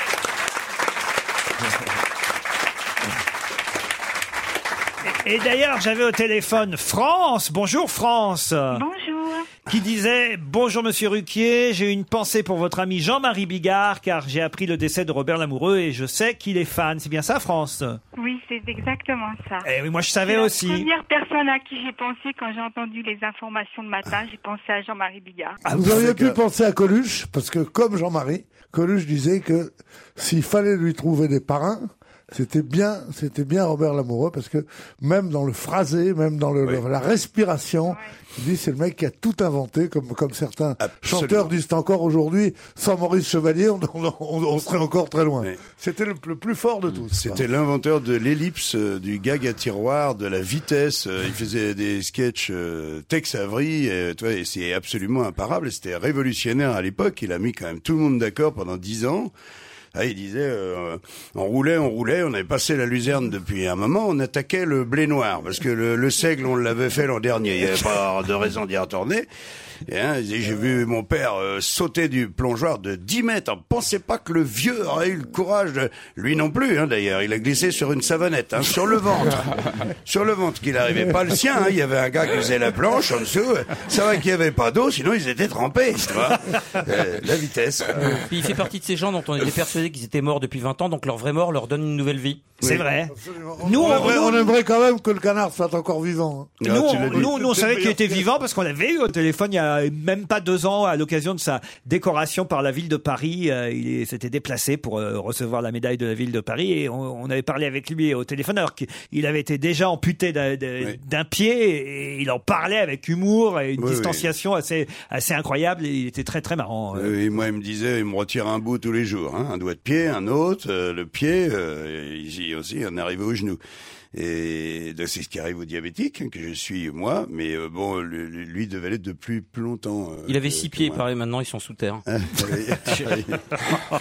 Et d'ailleurs, j'avais au téléphone France. Bonjour France. Bonjour. qui disait Bonjour Monsieur Ruquier, j'ai une pensée pour votre ami Jean-Marie Bigard car j'ai appris le décès de Robert Lamoureux et je sais qu'il est fan. C'est bien ça, France Oui, c'est exactement ça. Eh oui, moi je C'est savais la aussi. première personne à qui j'ai pensé quand j'ai entendu les informations le matin, j'ai pensé à Jean-Marie Bigard. Vous auriez Ah, c'est pu que- penser à Coluche, parce que comme Jean-Marie, Coluche disait que s'il fallait lui trouver des parrains, c'était bien, c'était bien Robert Lamoureux, parce que même dans le phrasé, même dans le- la respiration, il dit c'est le mec qui a tout inventé, comme, comme certains Absolument. chanteurs disent encore aujourd'hui, sans Maurice Chevalier, on, on- on- on serait encore très loin. Oui. C'était le, le plus fort de tous. C'était l'inventeur de l'ellipse, euh, du gag à tiroir, de la vitesse. euh, Il faisait des sketchs euh, Tex Avery, euh, tu vois, et c'est absolument imparable. et C'était révolutionnaire à l'époque. Il a mis quand même tout le monde d'accord pendant dix ans. Ah, il disait, euh, on roulait, on roulait, on avait passé la luzerne depuis un moment, on attaquait le blé noir, parce que le, le seigle, on l'avait fait l'an dernier, il n'y avait pas de raison d'y retourner. Et, hein, il disait, j'ai vu mon père euh, sauter du plongeoir de 10 mètres, pensez pas que le vieux aurait eu le courage de... Lui non plus, hein, d'ailleurs, il a glissé sur une savonnette, hein, sur le ventre, sur le ventre qu'il arrivait, pas le sien, hein, il y avait un gars qui faisait la planche en dessous, ça va qu'il n'y avait pas d'eau, sinon ils étaient trempés, tu vois. Euh, la vitesse. Puis il fait partie de ces gens dont on était persuadé persuadés qu'ils étaient morts depuis 20 ans, donc leur vraie mort leur donne une nouvelle vie. C'est vrai. Nous, on, aimerait, on aimerait quand même que le canard soit encore vivant. hein. Ah, Ah, Nous, on, nous, nous, on savait qu'il était vivant parce qu'on l'avait eu au téléphone il y a même pas deux ans à l'occasion de sa décoration par la ville de Paris. Euh, il est- s'était déplacé pour euh, recevoir la médaille de la ville de Paris et on, on avait parlé avec lui au téléphone alors qu'il avait été déjà amputé d'un d'un- d'un pied et il en parlait avec humour et une Oui, oui. distanciation assez, assez incroyable. Et il était très très marrant. Euh, oui, moi, il me disait, il me retire un bout tous les jours, hein, un doigt de pied, un autre, euh, le pied, euh, et j'y aussi on arrive au genou. Et donc, c'est ce qui arrive aux diabétiques hein, que je suis moi, mais euh, bon, lui, lui devait l'être depuis plus longtemps. euh, Il avait que- six que pieds, moi. pareil, maintenant ils sont sous terre.